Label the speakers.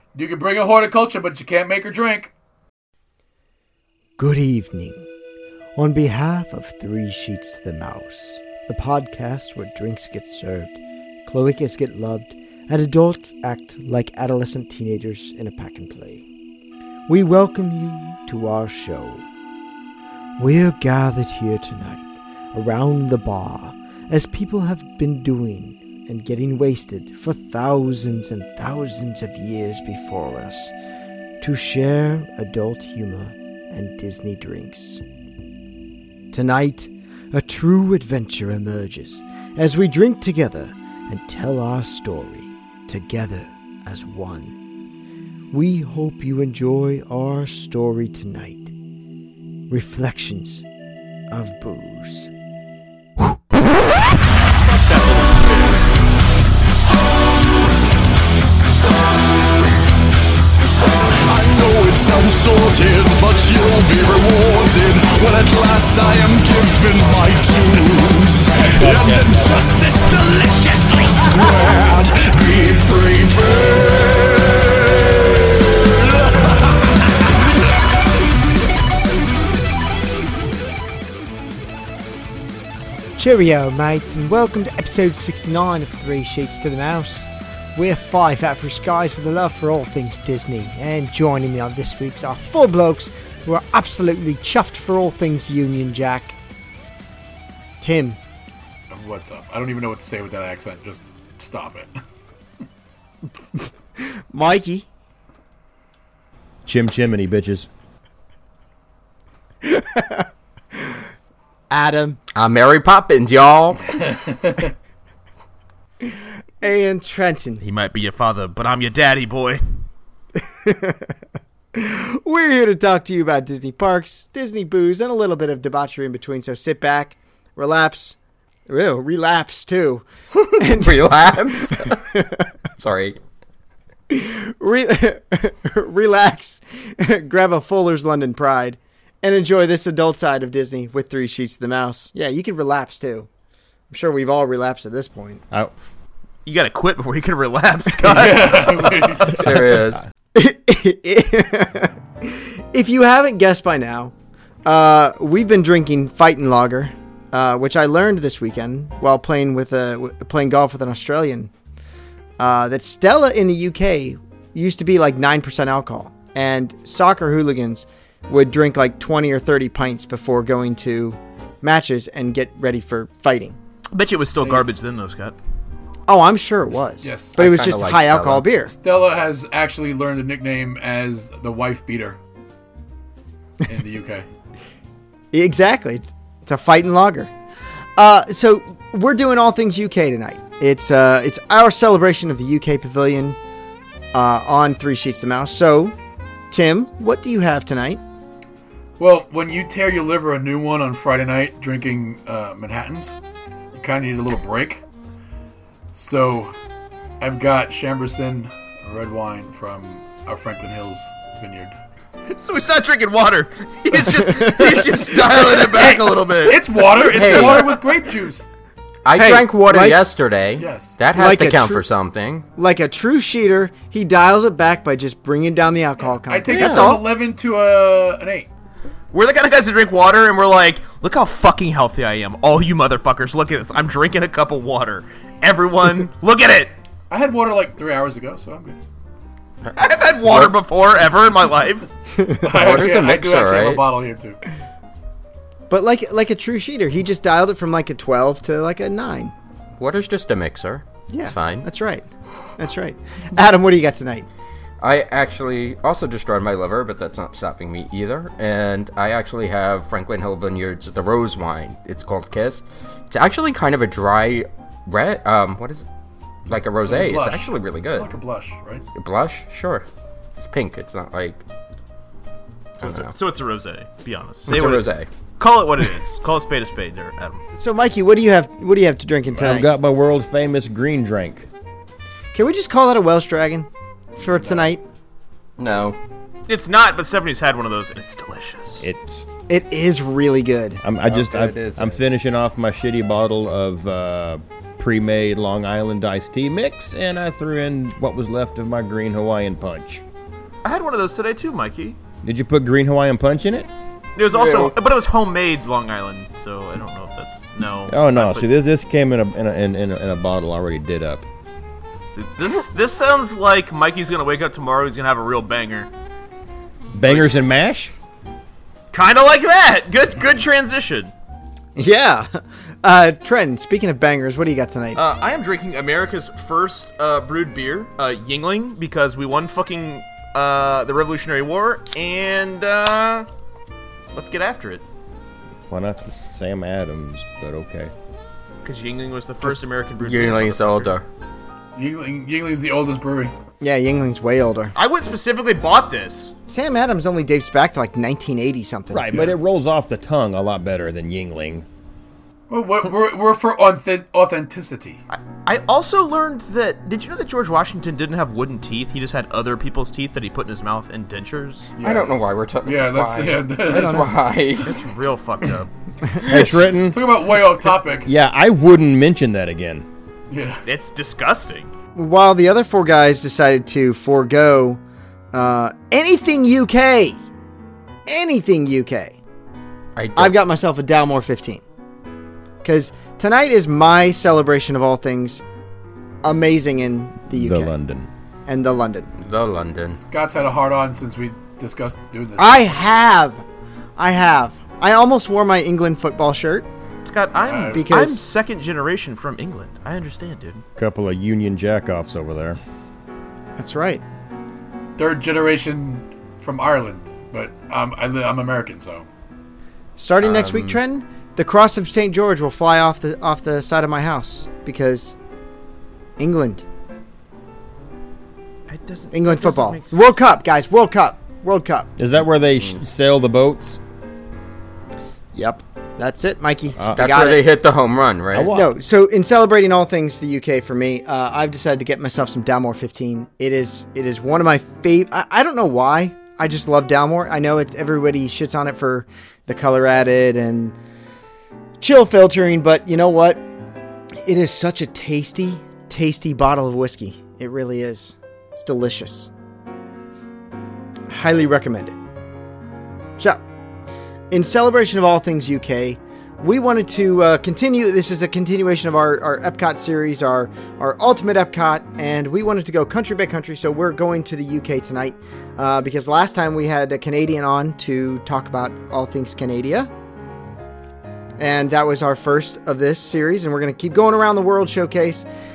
Speaker 1: You can bring a horticulture, but you can't make her drink.
Speaker 2: Good evening. On behalf of Three Sheets to the Mouse, the podcast where drinks get served, cloacas get loved, and adults act like adolescent teenagers in a pack and play, we welcome you to our show. We're gathered here tonight around the bar as people have been doing and getting wasted for thousands and thousands of years before us to share adult humor and Disney drinks. Tonight, a true adventure emerges as we drink together and tell our story together as one. We hope you enjoy our story tonight. Reflections of Booze.
Speaker 3: I know it sounds sorted, but you'll be rewarded when at last I am given my dues. And injustice deliciously squared, be prepared.
Speaker 2: Cheerio, mates, and welcome to episode 69 of Three Sheets to the Mouse. We're five average guys with a love for all things Disney, and joining me on this week's are four blokes who are absolutely chuffed for all things Union Jack. Tim,
Speaker 1: What's up? I don't even know what to say with that accent. Just stop it.
Speaker 2: Mikey,
Speaker 4: Chim chimney, bitches.
Speaker 2: Adam,
Speaker 5: I'm Mary Poppins, y'all.
Speaker 2: and Trenton.
Speaker 6: He might be your father, but I'm your daddy, boy.
Speaker 2: We're here to talk to you about Disney parks, Disney booze, and a little bit of debauchery in between. So sit back, relapse, ew, relapse too,
Speaker 5: Relapse. Sorry.
Speaker 2: Re- relax, grab a Fuller's London Pride, and enjoy this adult side of Disney with three sheets to the mouse. Yeah, you can relapse too. I'm sure we've all relapsed at this point.
Speaker 4: I,
Speaker 6: You gotta quit before you can relapse, Scott.
Speaker 5: There is.
Speaker 2: if you haven't guessed by now, uh, we've been drinking Fightin' Lager, uh, which I learned this weekend while playing with a w- playing golf with an Australian. Uh, that Stella in the UK used to be like nine percent alcohol, and soccer hooligans would drink like twenty or thirty pints before going to matches and get ready for fighting.
Speaker 6: Bet you it was still garbage then, though, Scott.
Speaker 2: Oh, I'm sure it was.
Speaker 1: Yes.
Speaker 2: but it
Speaker 1: I
Speaker 2: was
Speaker 5: kinda
Speaker 2: just
Speaker 5: like
Speaker 2: high alcohol
Speaker 5: Stella.
Speaker 2: beer.
Speaker 1: Stella has actually learned the nickname as the wife beater in the UK.
Speaker 2: Exactly. It's, it's a fighting lager. Uh, so we're doing all things UK tonight. It's uh, it's our celebration of the UK Pavilion uh, on Three Sheets to Mouse. So, Tim, what do you have tonight?
Speaker 1: Well, when you tear your liver a new one on Friday night drinking uh, Manhattans, you kind of need a little break. So, I've got Chamberson red wine from our Franklin Hills vineyard.
Speaker 6: So he's not drinking water. He's just he's just dialing it back a little bit.
Speaker 1: It's water. It's
Speaker 5: Hey.
Speaker 1: water with grape juice.
Speaker 5: I
Speaker 2: Hey,
Speaker 5: drank water
Speaker 2: like-
Speaker 5: yesterday.
Speaker 1: Yes.
Speaker 5: That has
Speaker 2: Like a
Speaker 5: to count
Speaker 2: tru-
Speaker 5: for something.
Speaker 2: Like a true sheeter, he dials it back by just bringing down the alcohol
Speaker 1: I
Speaker 2: content.
Speaker 1: take it
Speaker 2: That's
Speaker 1: from
Speaker 2: all.
Speaker 1: eleven to uh, an eight.
Speaker 6: We're the kind of guys that drink water and we're like, look how fucking healthy I am. All you motherfuckers, look at this. I'm drinking a cup of water. Everyone, look at it.
Speaker 1: I had water like three hours ago, so I'm good.
Speaker 6: I've had water before ever in my life.
Speaker 1: I actually-
Speaker 5: Water's a
Speaker 1: I do
Speaker 5: mixer,
Speaker 1: actually have a
Speaker 5: right?
Speaker 1: bottle here too.
Speaker 2: But like like a true sheeter, he just dialed it from like a twelve to like a nine.
Speaker 5: Water's just a mixer.
Speaker 2: Yeah,
Speaker 5: It's fine.
Speaker 2: That's right. That's right. Adam, what do you got tonight?
Speaker 5: I actually also destroyed my liver, but that's not stopping me either. And I actually have Franklin Hill Vineyards, the rose wine. It's called Kiss. It's actually kind of a dry red. Um, what is it? Like a rosé.
Speaker 1: Blush.
Speaker 5: It's actually really good.
Speaker 1: Like a blush, right?
Speaker 5: Blush? Sure. It's pink. It's not like
Speaker 6: So it's a rosé. Be honest. Say
Speaker 5: it's a
Speaker 6: what it-
Speaker 5: rosé.
Speaker 6: Call it what it is. Call a spade a spade, there, Adam.
Speaker 2: So, Mikey, what do you have? What do you have to drink in tonight?
Speaker 4: I've got my world famous green drink.
Speaker 2: Can we just call that a Welsh dragon for tonight?
Speaker 5: No.
Speaker 6: It's not, but Stephanie's had one of those and it's delicious.
Speaker 4: It's
Speaker 2: It is really good.
Speaker 4: I'm, I just
Speaker 5: Okay,
Speaker 4: I,
Speaker 5: it is.
Speaker 4: I'm finishing off my shitty bottle of uh, pre-made Long Island iced tea mix, and I threw in what was left of my green Hawaiian punch.
Speaker 6: I had one of those today too, Mikey.
Speaker 4: Did you put green Hawaiian punch in it?
Speaker 6: It was also,
Speaker 5: Yeah.
Speaker 6: but it was homemade Long Island, so I don't know if that's no.
Speaker 4: Oh no!
Speaker 6: I put-
Speaker 4: See, this this came in a in a, in, in a, in a bottle already did up.
Speaker 6: see, this this sounds like Mikey's gonna wake up tomorrow. He's gonna have a real banger,
Speaker 4: Bangers and mash.
Speaker 6: kind of like that. Good good transition.
Speaker 2: Yeah. Uh, Trent, speaking of bangers, what do you got tonight?
Speaker 6: Uh, I am drinking America's first uh, brewed beer, uh, Yingling, because we won fucking uh, the Revolutionary War, and uh, let's get after it.
Speaker 4: Why not the Sam Adams? But okay.
Speaker 6: Because Yingling was the first American brewed beer.
Speaker 5: Yingling is older.
Speaker 1: Yingling, Yingling's the oldest brewery.
Speaker 2: yeah, Yingling's way older.
Speaker 6: I went specifically bought this.
Speaker 2: Sam Adams only dates back to like 1980 something.
Speaker 4: Right, but it rolls off the tongue a lot better than Yingling.
Speaker 1: Well, we're, we're, we're for authen- authenticity.
Speaker 6: I, I also learned that. Did you know that George Washington didn't have wooden teeth? He just had other people's teeth that he put in his mouth, indentures.
Speaker 5: I don't know why we're talking.
Speaker 1: Yeah, that's
Speaker 5: why.
Speaker 1: yeah. That's,
Speaker 5: Why?
Speaker 6: It's real fucked up.
Speaker 4: It's written.
Speaker 1: talk about way off topic.
Speaker 4: Yeah, I wouldn't mention that again.
Speaker 1: Yeah.
Speaker 6: It's disgusting.
Speaker 2: While the other four guys decided to forego uh, anything UK, anything UK,
Speaker 5: I don't-
Speaker 2: I've got myself a Dalmore 15. Because tonight is my celebration of all things amazing in the UK
Speaker 4: The London.
Speaker 2: and the London.
Speaker 5: the London.
Speaker 1: Scott's had a hard on since we discussed doing this.
Speaker 2: I have. I have. I almost wore my England football shirt.
Speaker 6: Scott, I'm
Speaker 2: Because-
Speaker 6: I'm second generation from England. I understand, dude.
Speaker 4: Couple of Union jackoffs over there.
Speaker 2: That's right.
Speaker 1: Third generation from Ireland, but um, I li- I'm American, so
Speaker 2: Starting next
Speaker 5: Um,
Speaker 2: week, Trenton, the cross of St. George will fly off the off the side of my house because England,
Speaker 6: It doesn't.
Speaker 2: England
Speaker 6: it doesn't
Speaker 2: football,
Speaker 6: make
Speaker 2: World Cup, guys, World Cup, World Cup.
Speaker 4: Is that where they sh- sail the boats?
Speaker 2: Yep, that's it, Mikey. You
Speaker 5: Uh, That's
Speaker 2: got
Speaker 5: where
Speaker 2: it.
Speaker 5: they hit the home run, right?
Speaker 4: wa-
Speaker 2: No, so in celebrating all things the UK for me, uh, I've decided to get myself some Dalmore 15. It is it is one of my favorite. I, I don't know why. I just love Dalmore. I know it's everybody shits on it for the color added and chill filtering, but you know what? It is such a tasty, tasty bottle of whiskey. It really is. It's delicious. Highly recommend it. So, in celebration of all things UK, we wanted to uh, continue. This is a continuation of our, our Epcot series, our, our Ultimate Epcot, and we wanted to go country by country. So we're going to the UK tonight uh, because last time we had a Canadian on to talk about all things Canada. And that was our first of this series, and we're going to keep going around the world showcase